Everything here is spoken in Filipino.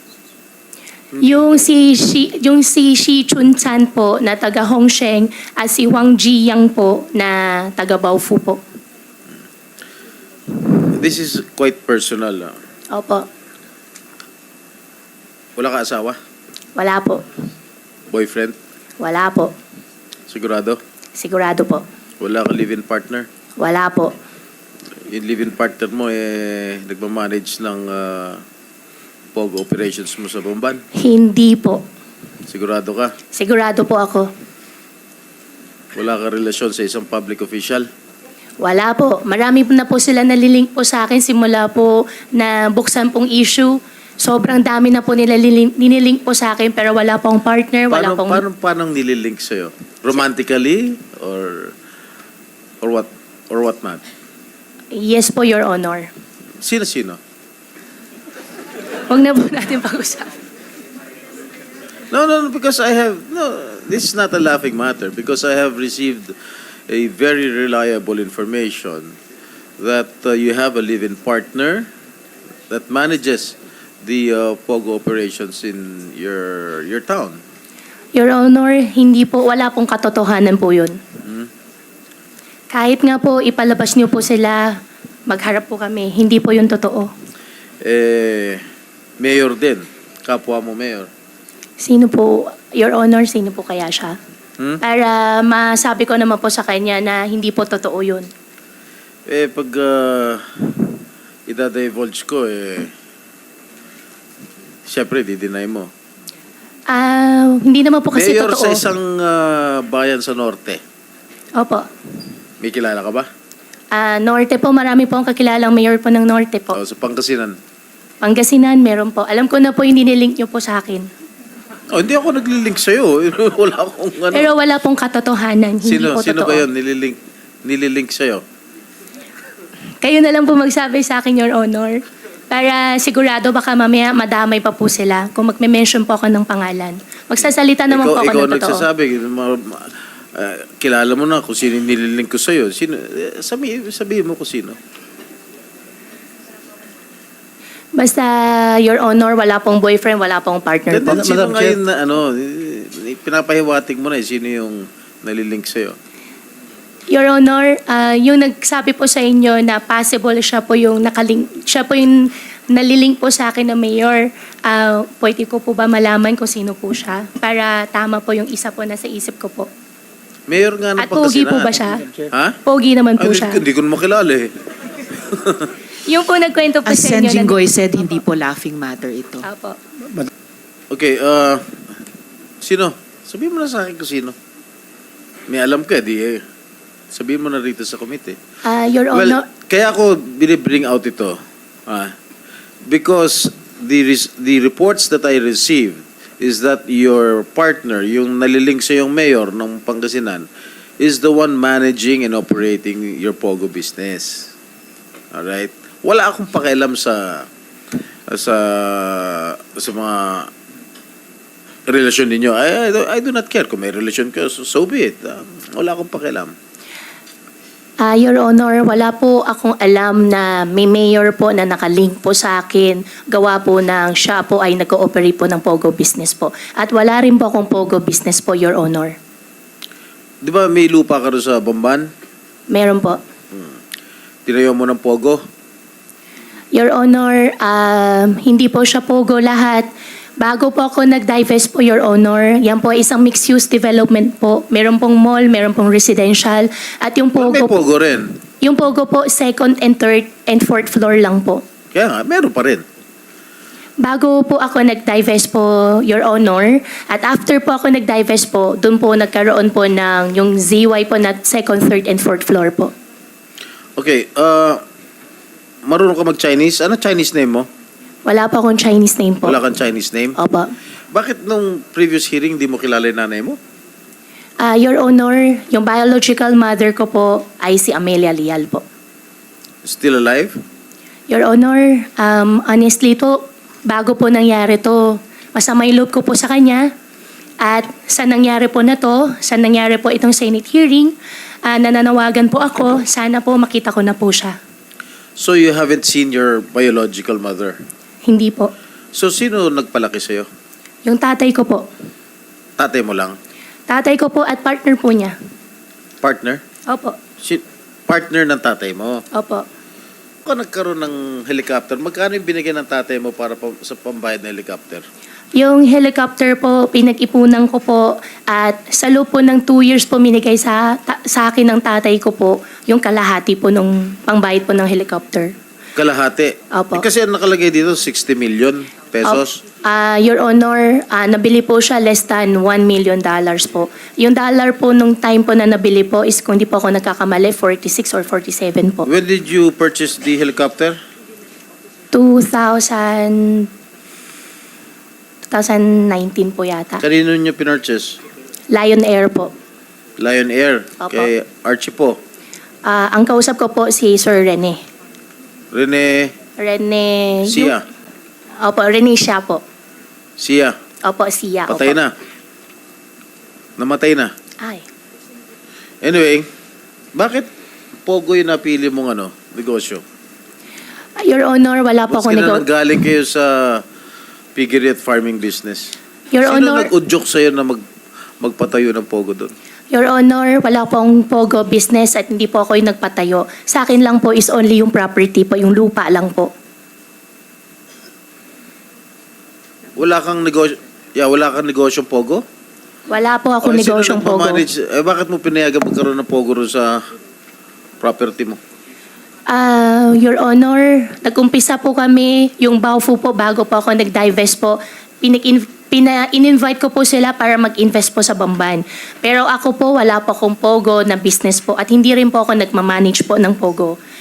Yung si Shi, yung si Shi Chun Chan po na taga Hongsheng at si Wang Jiyang po na taga Baofu po. This is quite personal. ah. Opo. Wala ka asawa? Wala po. Boyfriend? Wala po. Sigurado? Sigurado po. Wala ka live-in partner? Wala po. Yung live-in partner mo, eh, nagmamanage ng ah, POG operations mo sa Bomban? Hindi po. Sigurado ka? Sigurado po ako. Wala ka relasyon sa isang public official? Wala po. Marami na po sila nalilink po sa akin simula po na buksan pong issue. Sobrang dami na po nila lilink- nililink po sa akin pero wala pong partner, wala Paano, pong... paano, paano nililink sa'yo? Romantically? Or, or what? Or what not? Yes po, Your Honor. Sino-sino? Huwag na po natin pag-usapan. No, no, because I have, no, this is not a laughing matter because I have received a very reliable information that uh, you have a live-in partner that manages the uh, POGO operations in your your town. Your Honor, hindi po, wala pong katotohanan po yun. Hmm? Kahit nga po ipalabas niyo po sila, magharap po kami, hindi po yun totoo. Eh, mayor din, kapwa mo mayor. Sino po, Your Honor, sino po kaya siya? Hmm? Para masabi ko naman po sa kanya na hindi po totoo yun. Eh, pag uh, idadivulge ko, eh, syempre, di-deny mo. Ah, hindi naman po kasi mayor totoo. sa isang uh, bayan sa norte, Opo. may kilala ka ba? Ah, Norte po, marami po ang kakilalang mayor po ng Norte po. O, sa Pangasinan. Pangasinan, meron po. Alam ko na po yung nilink niyo po sa akin. Oh, hindi ako naglilink sa'yo. Wala akong ano. Pero wala pong katotohanan. Hindi sino, po sino totoo. ba yun nililink, nililink sa'yo? Kayo na lang po magsabi sa akin, Your Honor. Para sigurado baka mamaya madamay pa po sila kung magme-mention po ako ng pangalan. Magsasalita naman ikaw, po ako ikaw ng totoo. nagsasabi, ma- ma- ah, kilala mo na kung sino nililink ko sa'yo. Sino, eh, sabi, sabihin mo kung sino. Basta, Your Honor, wala pong boyfriend, wala pong partner po. Then, sino Madam Chair. ngayon na ano, eh, pinapahiwatig mo na eh, sino yung nalilink sa'yo? Your Honor, ah, yung nagsabi po sa inyo na possible siya po yung nakaling, siya po yung nalilink po sa akin na mayor, ah, pwede ko po ba malaman kung sino po siya? Para tama po yung isa po na sa isip ko po. Mayor nga ng At pogi po ba siya? Ha? Pogi naman po Ay, siya. Hindi ko na makilala eh. Yung po nagkwento po As sa inyo. Sen na- Jinggoy said, hindi po laughing matter ito. Apo. Okay, uh, sino? Sabihin mo na sa akin kung sino. May alam ka, di eh. Sabihin mo na rito sa committee. Ah, Your Well, Honor, kaya ako binibring out ito. Ah, because the, res- the reports that I received is that your partner, yung nalilink sa yung mayor ng Pangasinan, is the one managing and operating your Pogo business. Alright? Wala akong pakialam sa sa sa mga relasyon ninyo. I, I, do, I do not care kung may relasyon ka, so, so be it. Ah, wala akong pakialam. Ah, Your Honor, wala po akong alam na may mayor po na nakalink po sa akin. Gawa po ng siya po ay nag-ooperate po ng Pogo business po. At wala rin po akong Pogo business po, Your Honor. Di ba may lupa ka doon sa Bamban? Meron po. Tinayo mo ng Pogo? Your Honor, um, hindi po siya Pogo lahat. Bago po ako nag-divest po, Your Honor, yan po ay isang mixed-use development po. Meron pong mall, meron pong residential. At yung may Pogo, po, Pogo rin. yung Pogo po, second and third and fourth floor lang po. Kaya nga, meron pa rin. Bago po ako nag-divest po, Your Honor, at after po ako nag-divest po, doon po nagkaroon po ng yung ZY po na second, third, and fourth floor po. Okay, uh, marunong ka mag-Chinese? Ano Chinese name mo? Wala po akong Chinese name po. Wala kang Chinese name? Opo. Bakit nung previous hearing di mo kilala yung nanay mo? Ah, Your Honor, yung biological mother ko po ay si Amelia Lial po. Still alive? Your Honor, um, honestly to, bago po nangyari to, masama yung loob ko po sa kanya. At sa nangyari po na to, sa nangyari po itong Senate hearing, ah, nananawagan po ako, sana po makita ko na po siya. So you haven't seen your biological mother? Hindi po. So sino nagpalaki sa'yo? Yung tatay ko po. Tatay mo lang? Tatay ko po at partner po niya. Partner? Opo. Si partner ng tatay mo? Opo. Kung nagkaroon ng helicopter, magkano yung binigyan ng tatay mo para pa, sa pambayad ng helicopter? Yung helicopter po, pinag-ipunan ko po at sa loob po ng two years po minigay sa, ta- sa akin ng tatay ko po yung kalahati po nung pangbayad po ng helicopter. Kalahati. Opo. Eh, kasi ang nakalagay dito, 60 million pesos. Ah, Your Honor, ah, nabili po siya less than 1 million dollars po. Yung dollar po nung time po na nabili po is kung di po ako nagkakamali, 46 or 47 po. When did you purchase the helicopter? 2000... 2019 po yata. Kanino nyo pinurchase? Lion Air po. Lion Air. Opo. Kay Archie po. Ah, ang kausap ko po si Sir Rene. Rene Rene... Sia. Opo, Rene siya po. Sia. Opo, Sia. Patay opo. na. Namatay na. Ay. Anyway, bakit Pogo yung napili mong ano, negosyo? Your Honor, wala po ako nego... nanggaling kayo sa piggery at farming business? Your Sino Honor, nag-udyok sa'yo na mag, magpatayo ng Pogo doon? Your Honor, wala pong Pogo business at hindi po ako yung nagpatayo. Sa akin lang po is only yung property po, yung lupa lang po. Wala kang negosyo, yeah, wala kang negosyong Pogo? Wala po ako negosyong Pogo. nagmamanage? Eh, bakit mo pinayagan magkaroon ng Pogo sa property mo? Ah, Your Honor, nag-umpisa po kami, yung Baofu po, bago po ako nag-divest po, pinik pina, in-invite ko po sila para mag-invest po sa Bamban. Pero ako po, wala po akong Pogo na business po at hindi rin po ako nagmamanage po ng Pogo.